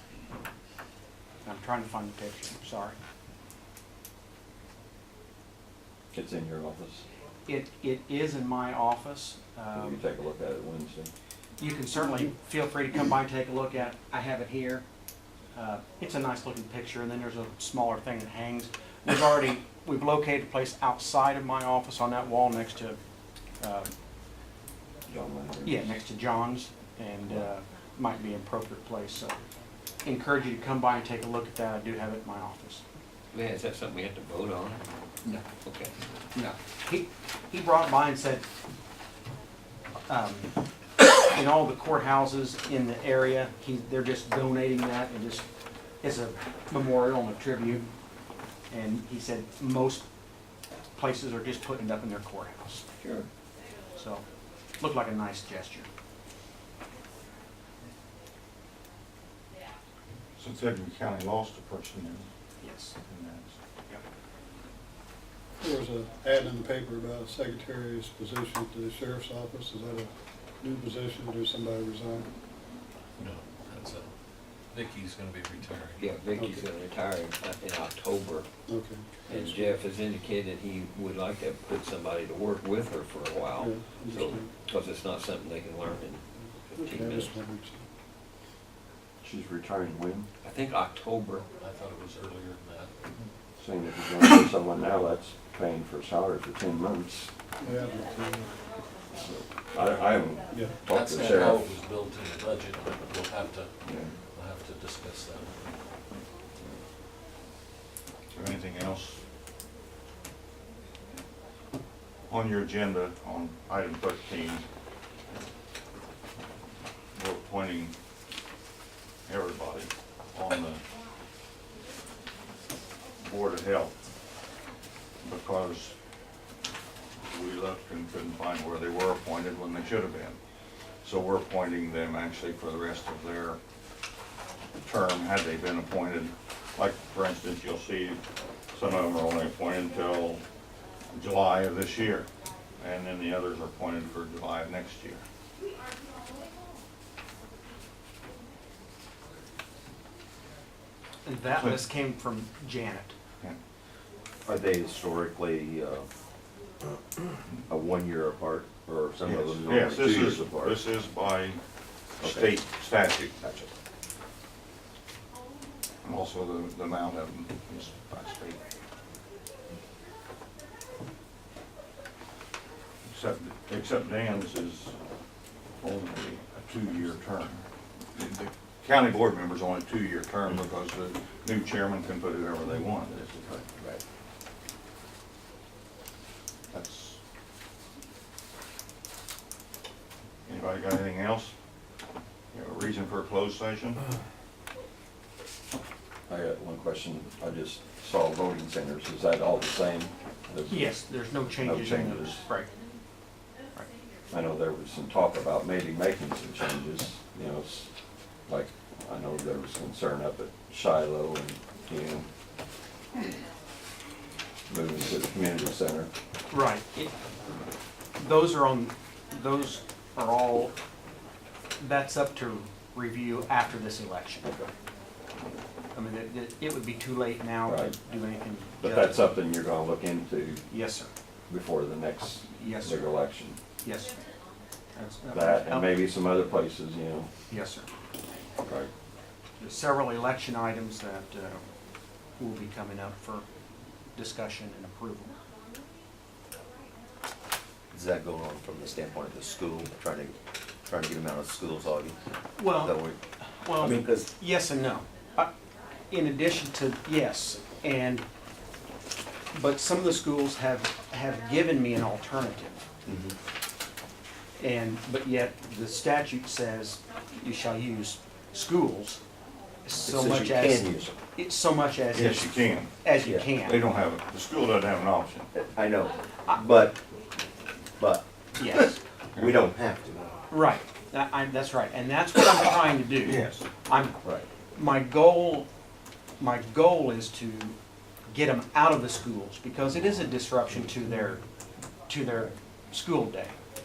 I'm trying to find the picture, I'm sorry. It's in your office. It, it is in my office. Will you Um, take a look at it Wednesday? You can certainly feel free to come by and take a look at, it. I have it here. Uh, It's a nice looking picture, and then there's a smaller thing that hangs. We've already, we've located a place outside of my office on that wall next to, uh, John Lander? yeah, next to John's, and uh, might be an appropriate place, so encourage you to come by and take a look at that, I do have it in my office. Man, is that something we have to vote on? No. Okay. No, he, he brought by and said, um, in all the courthouses in the area, he, they're just donating that and just, it's a memorial and a tribute. And he said most places are just putting it up in their courthouse, Sure. so looked like a nice gesture. Since Edmond County lost a person in, Yes. in that. There was a ad in the paper about a secretary's position at the sheriff's office. Is that a new position? Did somebody resign? No, that's a, Vicky's gonna be retiring. Yeah, Vicky's gonna retire in- in October, Okay. and Jeff has indicated he would like to put somebody to work with her for a while. Yeah, So, understand. because it's not something they can learn in Okay, fifteen I minutes. just wondered. She's retiring when? I think October, I thought it was earlier than that. Saying if you're gonna pay someone now, that's paying for salary for ten months. Yeah, but, uh, I, I haven't Yeah, talked That's to not the how it sheriff. was built in the budget, but we'll have to, Yeah. we'll have to discuss that. Is there anything else on your agenda on item thirteen? We're appointing everybody on the Board of Health because we left and couldn't find where they were appointed when they should have been. So we're appointing them actually for the rest of their term had they been appointed. Like, for instance, you'll see some of them are only appointed until July of this year, and then the others are appointed for July of next year. And that So- list came from Janet. Yeah. Are they historically uh, a one-year apart, or some of them are Yes, two this years is, apart? this is by Okay. state statute, Gotcha. and also the, the amount of them is by state. Except, except Dan's is only a two-year term. The- the County board member's only a two-year term because the new chairman can put it wherever they want, is the fact. Right. That's. Anybody got anything else? You have a reason for a closed session? I got one question. I just saw voting centers. Is that all the same? There's- Yes, there's no changes in those. changes. Right. I know there was some talk about maybe making some changes, you know, s- like, I know there was concern up at Shiloh and, you know, moving to the community center. Right. It- Those are on, those are all, that's up to review after this election. I mean, it- it, it would be too late now to Right. do anything. But that's something you're gonna look into Yes, sir. before the next Yes, big sir. election. Yes. sir. That's- uh, um, That and maybe some other places, you know. Yes, sir. Right. There's several election items that uh, will be coming up for discussion and approval. Is that going on from the standpoint of the school, trying to, trying to get them out of schools, Augie? That Well, we- well. I mean, because Yes and no. I- In addition to yes, and, but some of the schools have, have given me an alternative. Mm-hmm. And, but yet the statute says you shall use schools so since much you as. can use them. It's so much as, Yes, you as can. you Yeah. They can, don't have, a- the school doesn't have an option. I know, but, but yes, we don't have to. right. That- I- that's right, and that's what I'm trying to do. I'm, Right. my goal, my goal is to get them out of the schools because it is a disruption to their, to their school day.